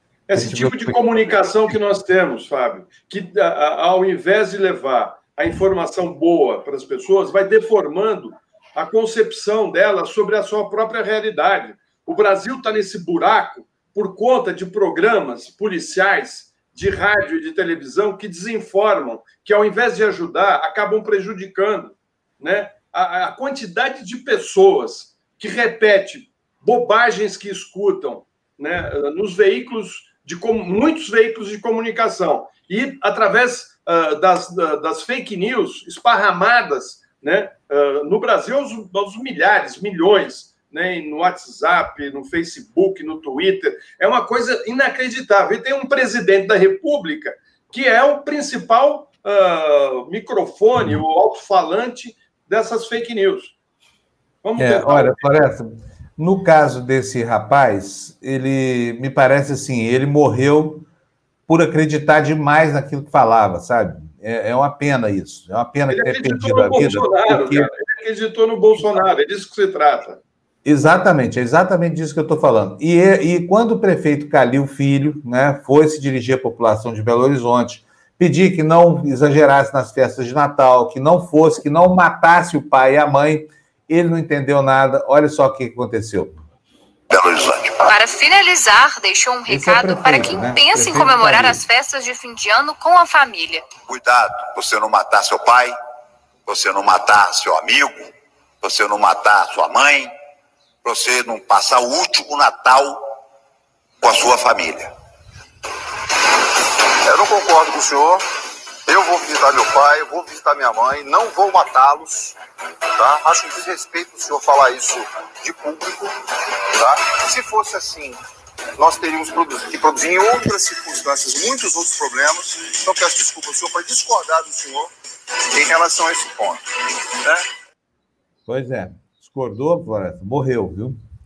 Esse gente tipo de comunicação que nós temos, Fábio, que ao invés de levar a informação boa para as pessoas, vai deformando a concepção delas sobre a sua própria realidade. O Brasil está nesse buraco por conta de programas policiais de rádio e de televisão que desinformam, que ao invés de ajudar, acabam prejudicando. Né? A, a quantidade de pessoas que repete bobagens que escutam né, nos veículos de muitos veículos de comunicação e através uh, das, das fake news esparramadas né, uh, no Brasil aos, aos, milhares, milhões, né, no WhatsApp, no Facebook, no Twitter. É uma coisa inacreditável. E tem um presidente da República que é o principal microfone, o alto-falante dessas fake news. Vamos é, olha, Floresta, no caso desse rapaz, ele me parece assim, ele morreu por acreditar demais naquilo que falava, sabe? É, é uma pena isso. É uma pena ele ter perdido a vida. Porque... Ele acreditou no Bolsonaro, é disso que se trata. Exatamente, é exatamente disso que eu estou falando. E, e quando o prefeito Calil Filho né, foi se dirigir à população de Belo Horizonte, pedir que não exagerasse nas festas de Natal, que não fosse, que não matasse o pai e a mãe, ele não entendeu nada. Olha só o que aconteceu. Belo Horizonte. Para finalizar, deixou um é recado é prefeito, para quem né? pensa prefeito em comemorar as festas de fim de ano com a família. Cuidado, você não matar seu pai, você não matar seu amigo, você não matar sua mãe, você não passar o último Natal com a sua família. Eu não concordo com o senhor. Eu vou visitar meu pai, eu vou visitar minha mãe, não vou matá-los, tá? Acho um desrespeito o senhor falar isso de público, tá? Se fosse assim, nós teríamos que produzir em outras circunstâncias muitos outros problemas. Então peço desculpa ao senhor por discordar do senhor em relação a esse ponto, né? Pois é, discordou, Floresta, morreu, viu?